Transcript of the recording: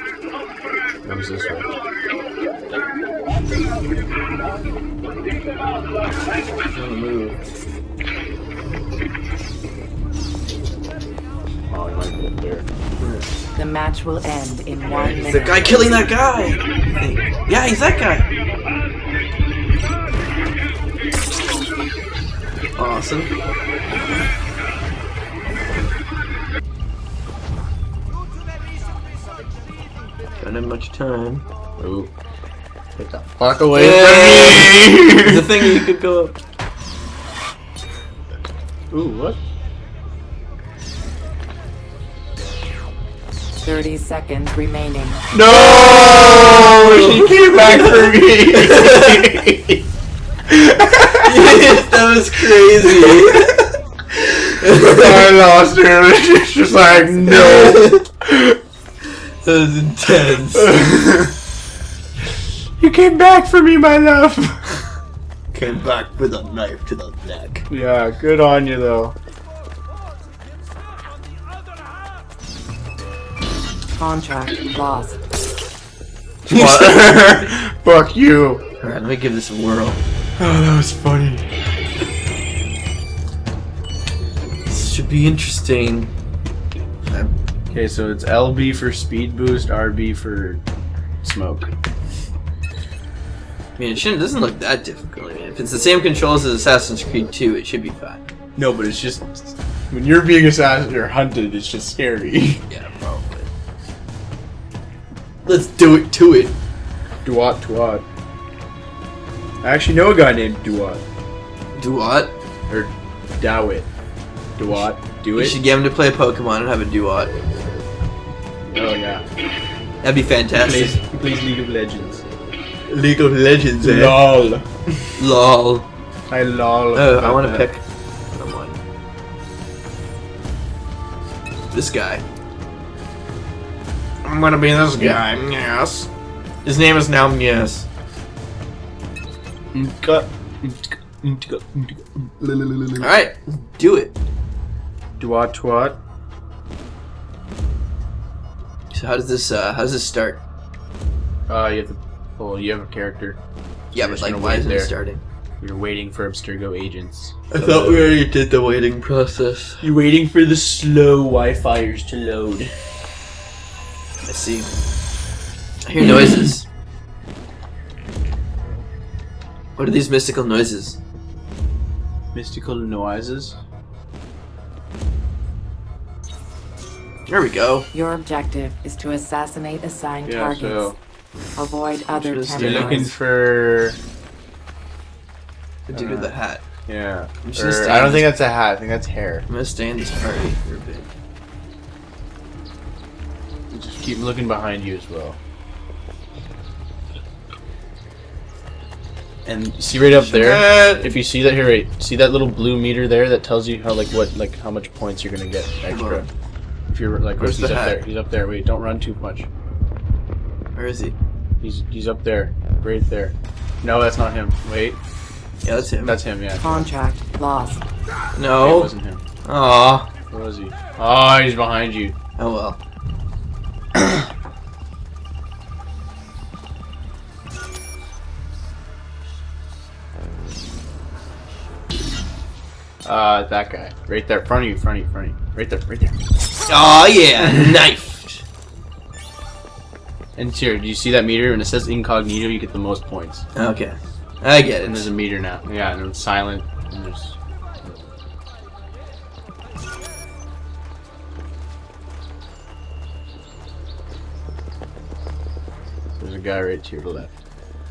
Goes this way. He's on the move. Oh, he might there. The match will end in one minute. the guy killing that guy! Yeah, he's that guy! Awesome. Don't have much time. Ooh. Get the fuck away Yay! from the thing you could go up. Ooh, what? 30 seconds remaining. No! She came back for me! that was crazy. I lost her. She's just like, no. That was intense. you came back for me, my love. Came back with a knife to the neck. Yeah, good on you, though. Contract lost. Fuck you. Alright, let me give this a whirl. Oh, that was funny. This should be interesting. Okay, so it's LB for speed boost, RB for smoke. I mean, it shouldn't. Doesn't look that difficult. I mean, if it's the same controls as Assassin's Creed 2, it should be fine. No, but it's just when you're being assassinated or hunted, it's just scary. Yeah, probably. Let's do it to it. Duat Tuat. I actually know a guy named Duat. Do what? Or Dawit. Duat. Do it? should get him to play Pokemon and have a duot. Oh yeah. That'd be fantastic. he plays League of Legends. League of Legends, eh? LOL. Lol. I lol. Oh, I want to uh, that. pick someone. This guy. I'm gonna be this guy. Yes. His name is now Yes. Nka- nka- nka- nka- All right, do it. Duat Tuat. So how does this? Uh, how does this start? Uh, you have to. Well, you have a character. Yeah, You're but like, gonna why isn't it starting? You're waiting for Abstergo agents. I thought we already did the waiting process. You're waiting for the slow Wi-Fi's to load. I see. I hear noises. What are these mystical noises? Mystical noises. There we go. Your objective is to assassinate assigned Yeah, targets. so Avoid other Just- you're looking for. The dude with the hat. Yeah. I'm just Or- I don't think that's a hat. I think that's hair. I'm gonna stay in this party for a bit. Just keep looking behind you as well. And see right up there. If you see that here, right, see that little blue meter there that tells you how like what like how much points you're gonna get extra. On. If you're like, Where's he's the up hat? there. He's up there. Wait, don't run too much. Where is he? He's he's up there, right there. No, that's not him. Wait, Yeah, that's him. that's him. Yeah. Contract lost. It no. wasn't him. Aw. Where was he? Oh, he's behind you. Oh well. Uh, that guy, right there, front of you, front of you, front of you, right there, right there. Aw oh, yeah, knifed. And here, do you see that meter? When it says incognito, you get the most points. Okay. I get And there's a meter now. Yeah, and it's silent. And there's. There's a guy right to your left.